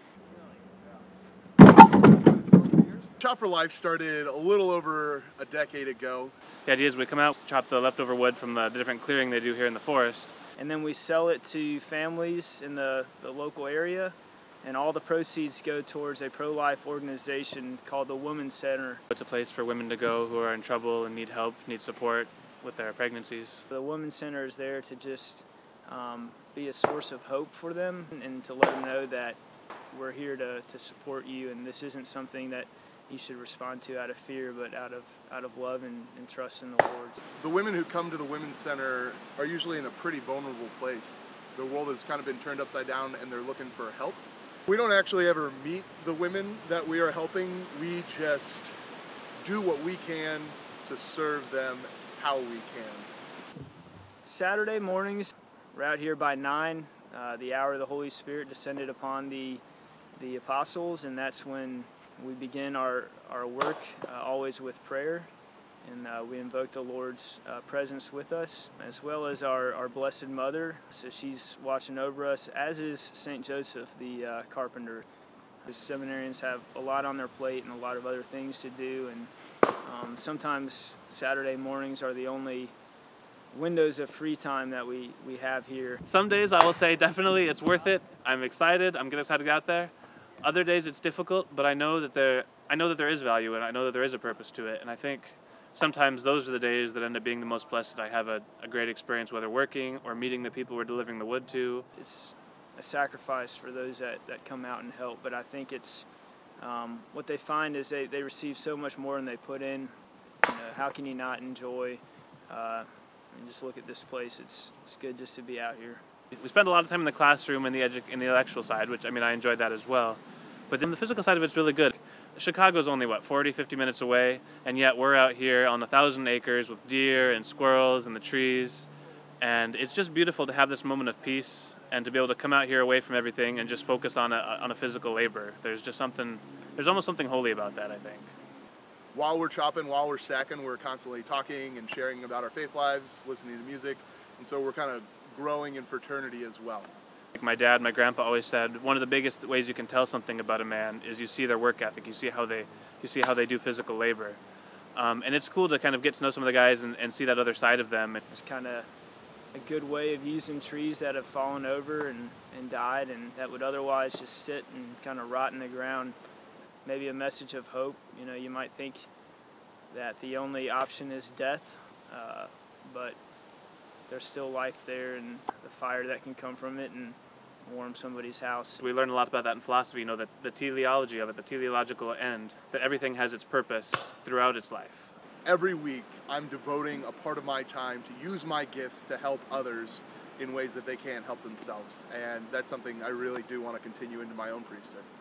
Chop for Life started a little over a decade ago. The idea is we come out, chop the leftover wood from the, the different clearing they do here in the forest, and then we sell it to families in the, the local area and all the proceeds go towards a pro-life organization called the Women's Center. It's a place for women to go who are in trouble and need help, need support with their pregnancies. The Women's Center is there to just um, be a source of hope for them and to let them know that we're here to, to support you and this isn't something that you should respond to out of fear, but out of out of love and, and trust in the Lord. The women who come to the Women's Center are usually in a pretty vulnerable place. The world has kind of been turned upside down and they're looking for help. We don't actually ever meet the women that we are helping. We just do what we can to serve them how we can. Saturday mornings, we're out here by 9. Uh, the hour of the Holy Spirit descended upon the, the apostles, and that's when we begin our, our work, uh, always with prayer and uh, we invoke the Lord's uh, presence with us, as well as our, our Blessed Mother. So she's watching over us, as is St. Joseph, the uh, carpenter. The seminarians have a lot on their plate and a lot of other things to do, and um, sometimes Saturday mornings are the only windows of free time that we, we have here. Some days I will say definitely it's worth it. I'm excited. I'm getting excited to get out there. Other days it's difficult, but I know that there I know that there is value and I know that there is a purpose to it. And I think sometimes those are the days that end up being the most blessed. I have a, a great experience, whether working or meeting the people we're delivering the wood to. It's a sacrifice for those that, that come out and help, but I think it's um, what they find is they, they receive so much more than they put in. You know, how can you not enjoy uh, and just look at this place? It's, it's good just to be out here. We spend a lot of time in the classroom and the, edu- in the intellectual side, which I mean, I enjoyed that as well. But then the physical side of it's really good. Chicago's only what 40 50 minutes away and yet we're out here on a thousand acres with deer and squirrels and the trees and it's just beautiful to have this moment of peace and to be able to come out here away from everything and just focus on a, on a physical labor there's just something there's almost something holy about that i think while we're chopping while we're stacking we're constantly talking and sharing about our faith lives listening to music and so we're kind of growing in fraternity as well my dad, my grandpa always said one of the biggest ways you can tell something about a man is you see their work ethic. You see how they, you see how they do physical labor, um, and it's cool to kind of get to know some of the guys and, and see that other side of them. It's kind of a good way of using trees that have fallen over and, and died and that would otherwise just sit and kind of rot in the ground. Maybe a message of hope. You know, you might think that the only option is death, uh, but there's still life there and the fire that can come from it and warm somebody's house. We learn a lot about that in philosophy, you know, that the teleology of it, the teleological end, that everything has its purpose throughout its life. Every week, I'm devoting a part of my time to use my gifts to help others in ways that they can't help themselves. And that's something I really do want to continue into my own priesthood.